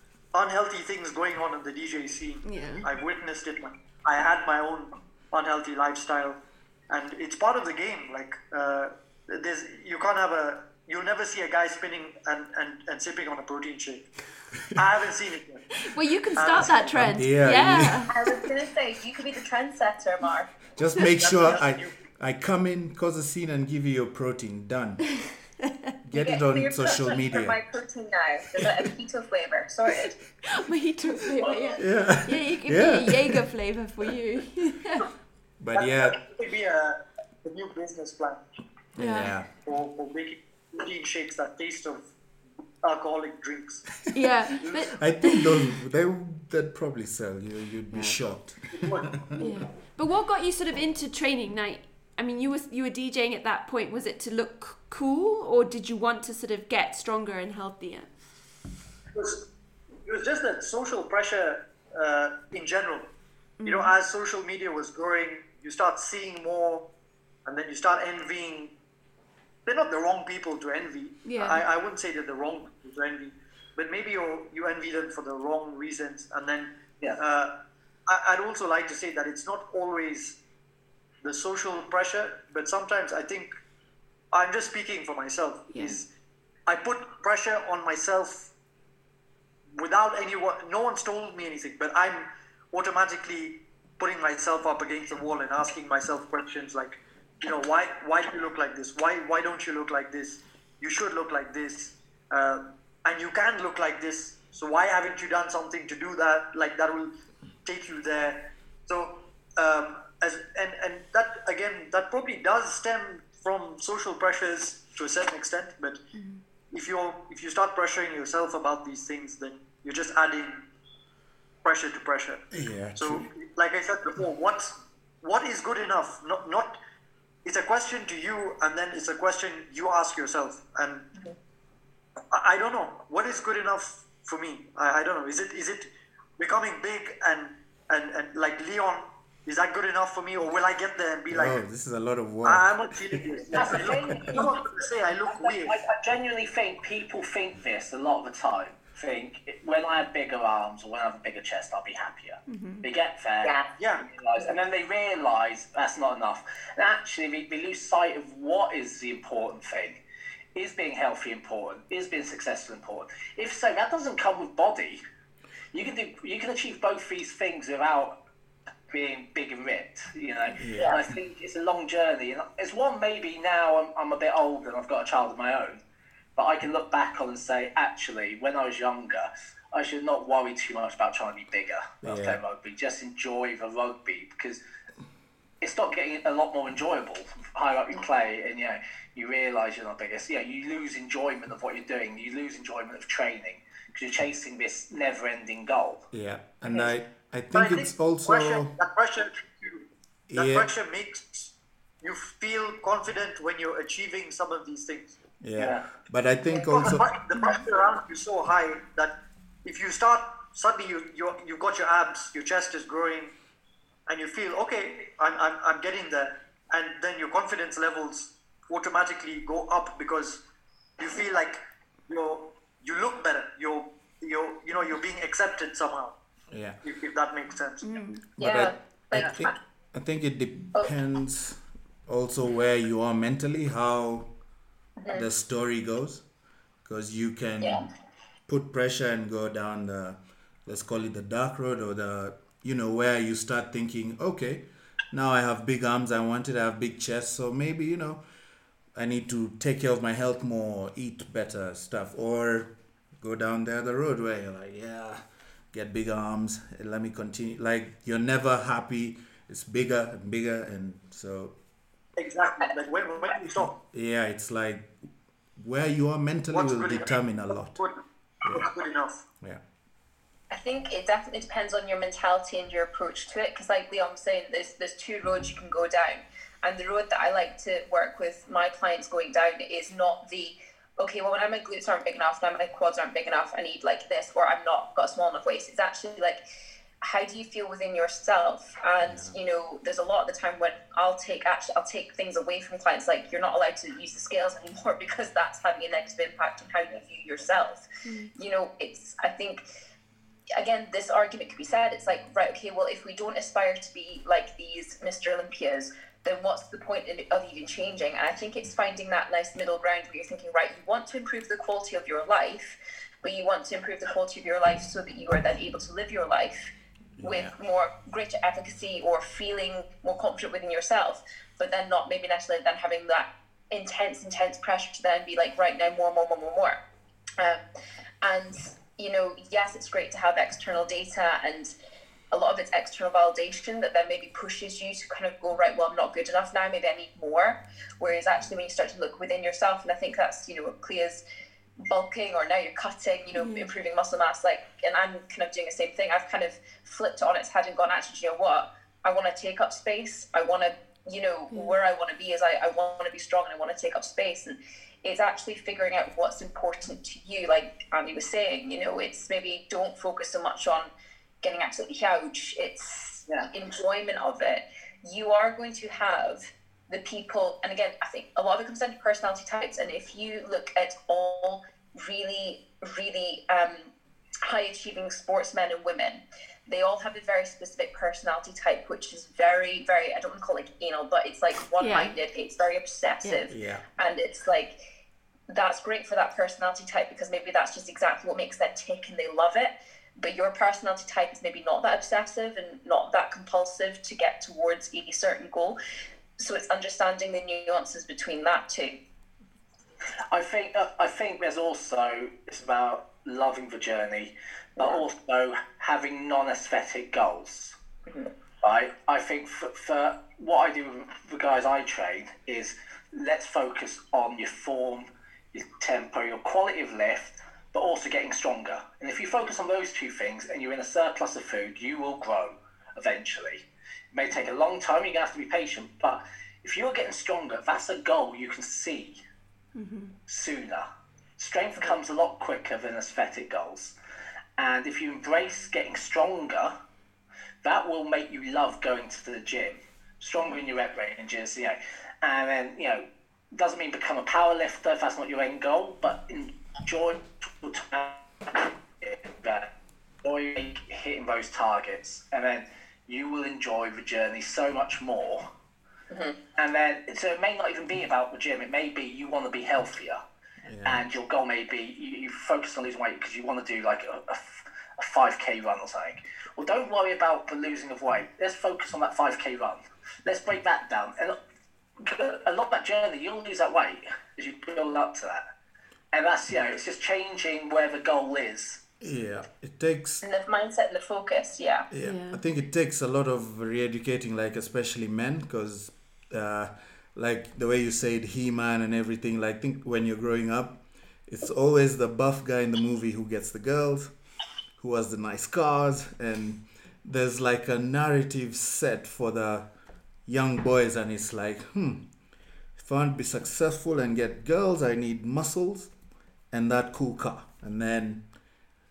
unhealthy things going on in the DJ scene. Yeah. I've witnessed it. I had my own unhealthy lifestyle, and it's part of the game. Like, uh, there's you can't have a you'll never see a guy spinning and, and, and sipping on a protein shake. I haven't seen it yet. well, you can start that trend. yeah, yeah. I was gonna say you could be the trendsetter, Mark. just make sure I. I come in, cause a scene, and give you your protein. Done. Get Yeah, it on social media. For my protein now. There's a keto flavor. Sorted. Mojito flavor, yeah. Yeah. Yeah, it could Yeah. be a Jaeger flavor for you. But That- yeah, that could be a, a new business plan yeah. for, for making protein shakes that taste of alcoholic drinks. yeah, but I think those they that probably sell. You you'd be shocked. yeah. But what got you sort of into training? Now, I mean, you were you were DJing at that point. Was it to look cool, or did you want to sort of get stronger and healthier? it was, it was just that social pressure uh, in general. You know, as social media was growing, you start seeing more, and then you start envying. They're not the wrong people to envy. Yeah. I, I wouldn't say they're the wrong people to envy, but maybe you you envy them for the wrong reasons. And then Yeah. uh, I, I'd also like to say that it's not always the social pressure, but sometimes I think I'm just speaking for myself. Yeah. Is I put pressure on myself without anyone no one's told me anything but i'm automatically putting myself up against the wall and asking myself questions like you know why why do you look like this why why don't you look like this you should look like this uh, and you can look like this so why haven't you done something to do that like that will take you there so um, as and and that again that probably does stem from social pressures to a certain extent but mm-hmm. if you if you start pressuring yourself about these things, then you're just adding pressure to pressure. Yeah. So, true. like I said before, what's what is good enough? Not not. It's a question to you, and then it's a question you ask yourself. And I, I don't know what is good enough for me. I, I don't know. Is it is it becoming big and and and like Leon? Is that good enough for me, or will I get there and be like, oh, this is a lot of work. Ah, I'm not feeling this? That's the I thing. I'm not to say I look weird. I, I genuinely think people think this a lot of the time. Think when I have bigger arms or when I have a bigger chest, I'll be happier. Mm-hmm. They get there, Yeah. Yeah. realise- and then they realise that's not enough. And actually, they, they lose sight of what is the important thing. Is being healthy important? Is being successful important? If so, that doesn't come with body. You can do. You can achieve both these things without being big and ripped, you know. And I think it's a long journey, and it's one maybe now I'm, I'm a bit older and I've got a child of my own, but I can look back on and say, actually, when I was younger, I should not worry too much about trying to be bigger when I was playing rugby. Just enjoy the rugby because it's not getting a lot more enjoyable higher up you play, and you know you realise you're not bigger. So, yeah, you lose enjoyment of what you're doing. You lose enjoyment of training because you're chasing this never-ending goal. yeah, and I I But I think it's pressure, also that pressure, that Yeah. pressure makes you feel confident when you're achieving some of these things. yeah. Yeah. But I think Because also the, pre- the pressure around you is so high that if you start suddenly you you you've got your abs, your chest is growing, and you feel okay, I'm I'm, I'm getting there, and then your confidence levels automatically go up because you feel like you're you look better. You're you're you know you're being accepted somehow. Yeah. If, if that makes sense. Mm. But Yeah. I, I Like, think I think it uh, depends also where you are mentally, how mm-hmm. the story goes, because you can Yeah. put pressure and go down the let's call it the dark road or the you know where you start thinking, okay, now I have big arms, I wanted, I have big chest, so maybe you know I need to take care of my health more, eat better stuff, or go down the other road where you're like, yeah, get big arms, and let me continue. Like you're never happy. It's bigger and bigger, and so Exactly. Like when when do you stop, yeah, it's like where you are mentally what's will good determine a lot. Good, what's good enough. Yeah, I think it definitely depends on your mentality and your approach to it. Because, like Leon was saying, there's there's two roads you can go down, and the road that I like to work with my clients going down is not the okay. Well, when my glutes aren't big enough, when my quads aren't big enough, I need like this, or I'm not got a small enough waist. It's actually like how do you feel within yourself and you know there's a lot of the time when i'll take actually i'll take things away from clients like you're not allowed to use the scales anymore because that's having a negative impact on how you view yourself mm. you know it's i think again this argument could be said it's like right okay well if we don't aspire to be like these mr olympias then what's the point in, of even changing and i think it's finding that nice middle ground where you're thinking right you want to improve the quality of your life but you want to improve the quality of your life so that you are then able to live your life with more greater efficacy or feeling more confident within yourself, but then not maybe necessarily then having that intense, intense pressure to then be like, right now, more, more, more, more, more. Um, and, you know, yes, it's great to have external data and a lot of it's external validation that then maybe pushes you to kind of go, right, well, I'm not good enough now, maybe I need more. Whereas actually, when you start to look within yourself, and I think that's, you know, what Claire's bulking or now you're cutting, you know, mm. improving muscle mass. Like, and I'm kind of doing the same thing. I've kind of flipped on its head and gone, actually, you know what? I want to take up space. I want to, you know, mm. where I want to be is I, I want to be strong and I want to take up space. And it's actually figuring out what's important to you. Like Andy was saying, you know, it's maybe don't focus so much on getting absolutely huge. It's Yeah. enjoyment of it. You are going to have the people, and again, I think a lot of it comes down to personality types. And if you look at all really, really um, high achieving sportsmen and women, they all have a very specific personality type, which is very, very, I don't want to call it anal, but it's like one minded, it's very obsessive. yeah. And it's like, that's great for that personality type because maybe that's just exactly what makes them tick and they love it. But your personality type is maybe not that obsessive and not that compulsive to get towards a certain goal. So it's understanding the nuances between that too. I think uh, I think there's also it's about loving the journey, but also having non-aesthetic goals. Right. I think for, for what I do with the guys I train is let's focus on your form, your tempo, your quality of lift, but also getting stronger. And if you focus on those two things and you're in a surplus of food, you will grow eventually. It may take a long time. You're gonna have to be patient, but if you're getting stronger, that's a goal you can see mm-hmm. sooner. Strength comes a lot quicker than aesthetic goals. And if you embrace getting stronger, that will make you love going to the gym. Stronger in your rep ranges, you know. And then, you know, doesn't mean become a power lifter if that's not your end goal, but enjoy that enjoy hitting those targets. And then you will enjoy the journey so much more. Mm-hmm. And then, so it may not even be about the gym. It may be you want to be healthier, and your goal may be you, you focus on losing weight because you want to do like a a five k run or something. Well, don't worry about the losing of weight. Let's focus on that five k run. Let's break that down. And a lot of that journey, you'll lose that weight as you build up to that. And that's you know, it's just changing where the goal is. Yeah, it takes And the mindset and the focus, yeah. yeah, Yeah. I think it takes a lot of re-educating, like especially men, because uh, like the way you said he-man and everything. Like, think when you're growing up, it's always the buff guy in the movie who gets the girls, who has the nice cars, and there's like a narrative set for the young boys, and it's like, hmm, if I want to be successful and get girls, I need muscles and that cool car, and then